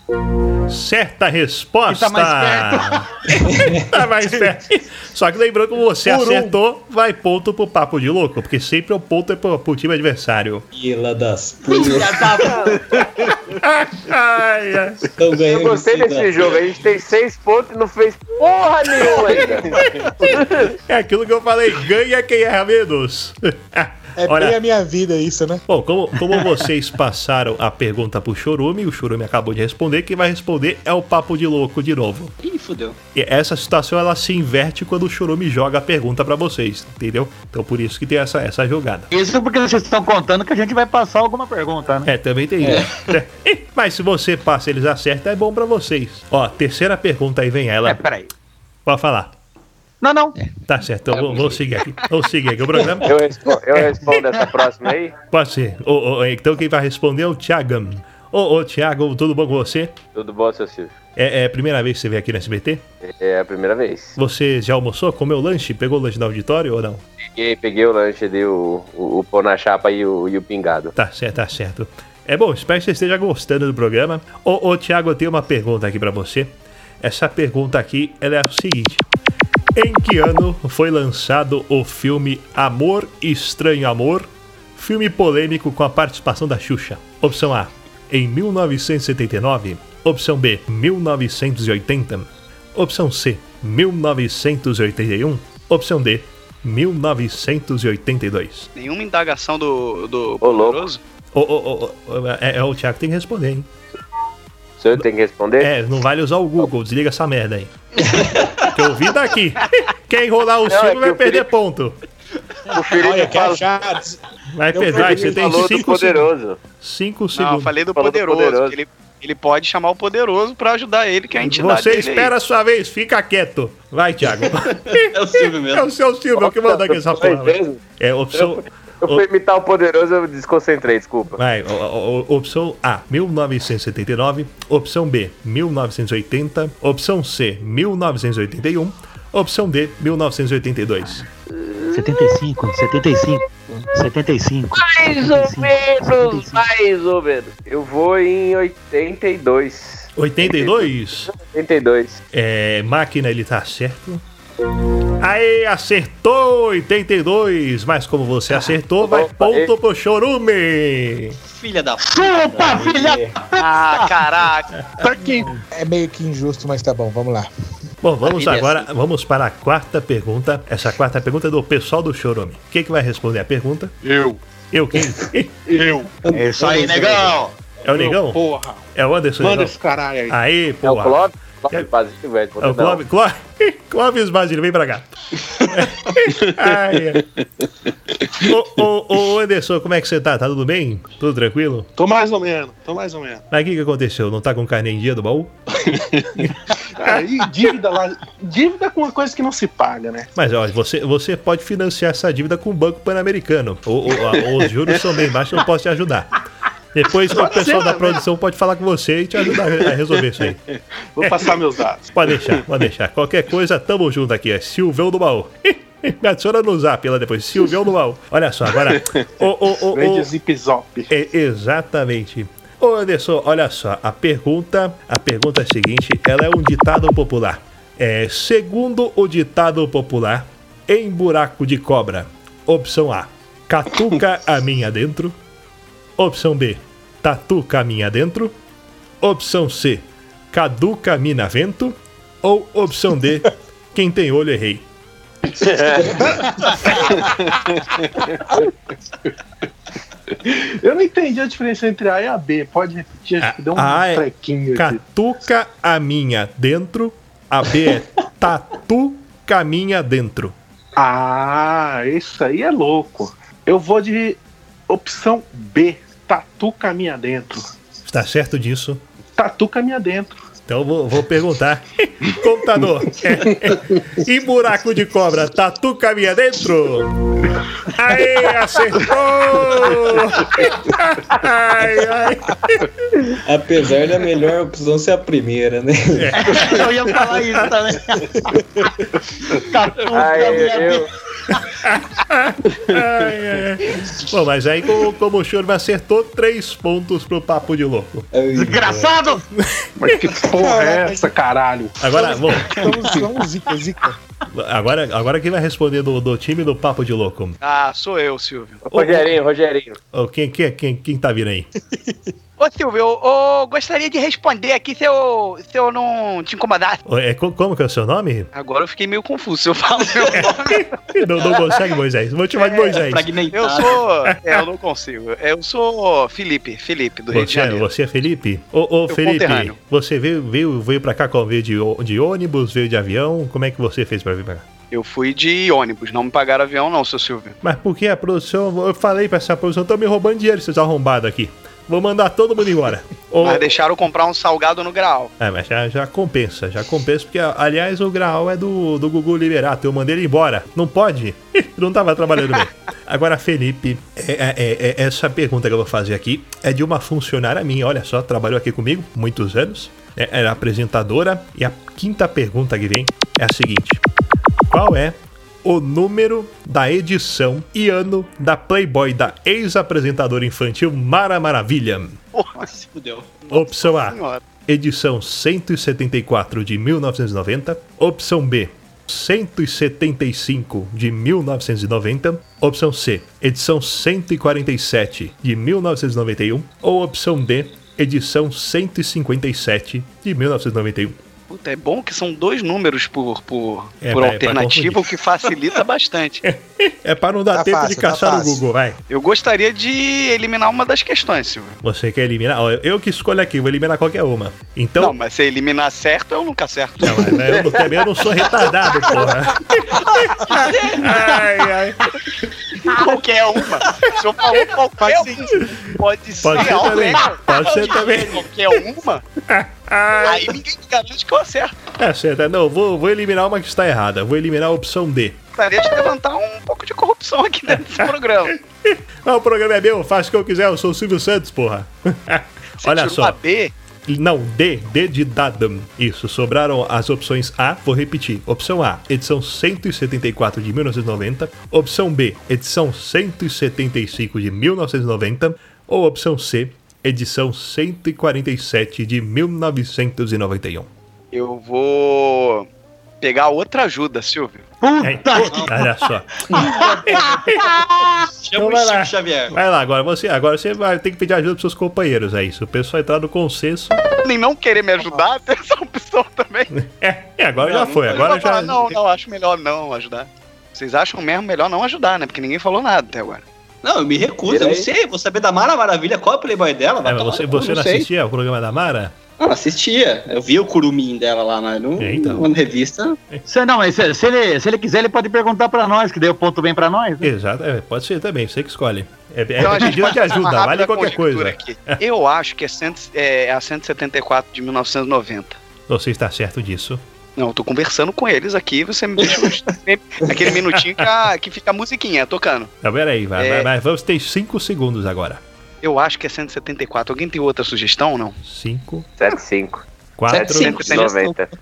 Certa resposta! Tá mais tá mais perto. Só que lembrando que você Por um. acertou, vai ponto pro papo de louco, porque sempre o ponto é pro, pro time adversário. Fila das putas. Ai, ai. Estão Eu gostei desse da- jogo. A gente tem seis pontos e não fez porra nenhuma ainda. É aquilo que eu falei, ganha quem erra menos. É Olha, bem a minha vida isso, né? Bom, como, como vocês passaram a pergunta pro Chorume, o Chorume acabou de responder, quem vai responder é o Papo de Louco de novo. Ih, fudeu. E essa situação ela se inverte quando o Chorume joga a pergunta pra vocês, entendeu? Então por isso que tem essa, essa jogada. Isso porque vocês estão contando que a gente vai passar alguma pergunta, né? É, também tem isso. É. Mas se você passa e eles acertam, é bom pra vocês. Ó, terceira pergunta aí vem ela. É, peraí. Pode falar. Não, não. Tá certo, então vamos, vamos seguir aqui. Vamos seguir aqui o programa. Eu respondo, eu respondo essa próxima aí. Pode ser. Ô, ô, então quem vai responder é o Thiagam. Ô, ô, Thiago, tudo bom com você? Tudo bom, seu Silvio? É, é a primeira vez que você veio aqui no SBT? É a primeira vez. Você já almoçou? Comeu lanche? Pegou o lanche no auditório ou não? Peguei, peguei o lanche ali, o, o, o pão na chapa e o, e o pingado. Tá certo, tá certo. É bom, espero que você esteja gostando do programa. Ô, ô Thiago, eu tenho uma pergunta aqui pra você. Essa pergunta aqui, ela é a seguinte. Em que ano foi lançado o filme Amor Estranho Amor? Filme polêmico com a participação da Xuxa. Opção A, em 1979. Opção B, 1980. Opção C, 1981. Opção D, 1982. Nenhuma indagação do, do poderoso? Ô, ô, ô, ô, é, é o Thiago que tem que responder, hein? O senhor tem que responder? É, não vale usar o Google, desliga essa merda aí. que eu vi daqui. Quem enrolar o Não, é que vai o perder Felipe- ponto. O Felipe Olha, que achado. Vai perder, você tem falou do 5 poderoso. segundos. 5 Não, eu segundos. falei do Falou do poderoso. poderoso. que Ele, ele pode chamar o poderoso pra ajudar ele, que é a entidade Você dele espera a sua vez, fica quieto. Vai, Thiago. É o Silvio É mesmo. o seu Silvio que mandou aqui essa porra. É, opção. Eu fui imitar o poderoso, eu desconcentrei, desculpa. Vai, o- o- o- opção A, 1979. Opção B, 1980. Opção C, 1981. Opção D, 1982. 75, 75, 75. Mais ou menos, mais ou menos. Eu vou em 82. 82? 82. É, máquina, ele tá certo. Aê, acertou 82. Mas como você acertou, vai ponto pro Chorume. Filha da Chupa, filha! Ah, caraca. Tá aqui. É meio que injusto, mas tá bom, vamos lá. Bom, vamos vida é agora, vamos para a quarta pergunta. Essa quarta pergunta é do pessoal do Chorume. Quem que vai responder a pergunta? Eu. Eu quem? Eu. É isso aí, negão! É o Negão? Porra. É o Anderson Manda esse caralho aí. Aê, É o porra. Clóvis? Clóvis Basílio, velho. É o Clóvis, Clóvis, Clóvis Basílio, vem pra cá. Ai. Ô, ô, ô, Anderson, como é que você tá? Tá tudo bem? Tudo tranquilo? Tô mais ou menos, tô mais ou menos. Mas o que, que aconteceu? Não tá com carne em dia do baú? Aí, dívida lá. Dívida com uma coisa que não se paga, né? Mas olha, você, você pode financiar essa dívida com o Banco Pan-Americano. Os juros são bem baixos, eu não posso te ajudar. Depois o pessoal da produção pode falar com você e te ajudar a resolver isso aí. Vou passar meus dados. Pode deixar, pode deixar. Qualquer coisa, tamo junto aqui. É Silvão do Baú. Me adiciona no zap lá depois. Silvão do Baú. Olha só, agora. Ô, ô, ô, Grande ô, zip zop. é, exatamente. Ô Anderson, olha só, a pergunta, a pergunta é a seguinte, ela é um ditado popular. É, segundo o ditado popular, em buraco de cobra, opção A, catuca a minha dentro. Opção B, tatuca a minha dentro. Opção C, caduca mina vento. Ou opção D, quem tem olho errei. Eu não entendi a diferença entre A e a B. Pode repetir, acho que deu um A é trequinho aqui. Catuca a minha dentro. A B é tatu caminha dentro. Ah, isso aí é louco. Eu vou de opção B. Tatu caminha dentro. Está certo disso? Tatu caminha dentro. Então eu vou, vou perguntar. Computador. em buraco de cobra, tatu caminha dentro? Aê, acertou! Ai, ai. Apesar da melhor opção ser a primeira, né? Eu ia falar isso também. Tatu Aí, da minha eu, vida. Ai, ai. Bom, mas aí como, como o me acertou, três pontos pro papo de louco. Desgraçado! Mas que porra é essa, caralho? Agora, bom, estamos zica, zica. Agora, agora quem vai responder do, do time do papo de louco? Ah, sou eu, Silvio. Rogerinho, Rogerinho. Ô, Quem, quem, quem, quem tá vindo aí? Ô, Silvio, eu, eu gostaria de responder aqui se eu, se eu não te incomodasse. Ô, É, co- como que é o seu nome? Agora eu fiquei meio confuso se eu falo meu nome. Não, não consegue, Moisés. Vou te chamar de Moisés. Eu sou. É, eu não consigo. Eu sou Felipe, Felipe, do Rio de Você, é- Janeiro. você é Felipe? Ô, ô Felipe, você veio, veio, veio pra cá como? Veio de, ô- de ônibus, veio de avião? Como é que você fez pra vir pra cá? Eu fui de ônibus, não me pagaram avião, não, seu Silvio. Mas por que a produção. Eu falei pra essa produção, estão me roubando dinheiro, seus arrombados aqui. vou mandar todo mundo embora. Ou- Mas deixaram comprar um salgado no grau. É, mas já, já compensa, já compensa, porque, aliás, o Graal é do, do Gugu Liberato, eu mandei ele embora. Não pode? Não tava trabalhando bem. Agora, Felipe, é- é- é- é- essa pergunta que eu vou fazer aqui é de uma funcionária minha, olha só, trabalhou aqui comigo muitos anos, é, era apresentadora, e a quinta pergunta que vem é a seguinte: Qual é o número da edição e ano da Playboy da ex-apresentadora infantil Mara Maravilha? Porra, se fudeu. Opção A, Senhora. edição 174 de 1990. Opção B, 175 de 1990. Opção C, edição 147 de 1991. Ou opção D, edição 157 de 1991. Puta, é bom que são dois números por, por, É, por vai- vai alternativa, o que facilita bastante. É para não dar Tá tempo de fácil, tá caçar no fácil. Google, vai. Eu gostaria de eliminar uma das questões, Silvio. Você quer eliminar? Eu que escolho aqui, vou eliminar qualquer uma. Então. Não, mas se eliminar certo, eu nunca acerto. Não, mas eu, não, também eu não sou retardado, porra. ai, ai. Qualquer uma. O senhor falou qualquer uma. Pode ser. Pode ser também, pode ser também. Qualquer uma. Aí ninguém me garante que eu acerto. É certo, não, vou, vou eliminar uma que está errada. Vou eliminar a opção D. Gostaria de levantar um pouco de corrupção aqui dentro desse programa. Ah, o programa é meu, faço o que eu quiser, eu sou o Silvio Santos, porra. Olha tirou só. a B? Não, D, D de Dadam. Isso, sobraram as opções A, vou repetir. Opção A, edição 174 de 1990. Opção B, edição 175 de 1990. Ou opção C, edição 147 de 1991. Eu vou pegar outra ajuda, Silvio. Puta! Olha só. Então vai lá. Vai lá, agora você, agora você vai ter que pedir ajuda pros seus companheiros aí. Se o pessoal entrar no consenso. Nem não querer me ajudar, tem essa opção também. É, agora já foi, agora vou falar, já. Não, não, acho melhor não ajudar. Vocês acham mesmo melhor não ajudar, né? Porque ninguém falou nada até agora. Não, eu me recuso, eu não sei. Vou saber da Mara Maravilha qual é o Playboy dela. É, você, você não sei. assistia o programa da Mara? Não, assistia. Eu vi o curumim dela lá na, no, então. na revista. Se, não, mas se, se ele, se ele quiser, ele pode perguntar pra nós, que o ponto vem pra nós. Né? Exato, é, pode ser também, você que escolhe. É, é Então pedido de ajuda, vale qualquer coisa. aqui. Eu acho que é, cento, é a 174 de 1990. Você está certo disso? Não, eu tô conversando com eles aqui, você me deixa aquele minutinho que, a- que fica a musiquinha tocando. Tá, peraí, vai, É. vai, vai, vamos ter 5 segundos agora. Eu acho que é 174. Alguém tem outra sugestão ou não? 5, 75. 4, 90.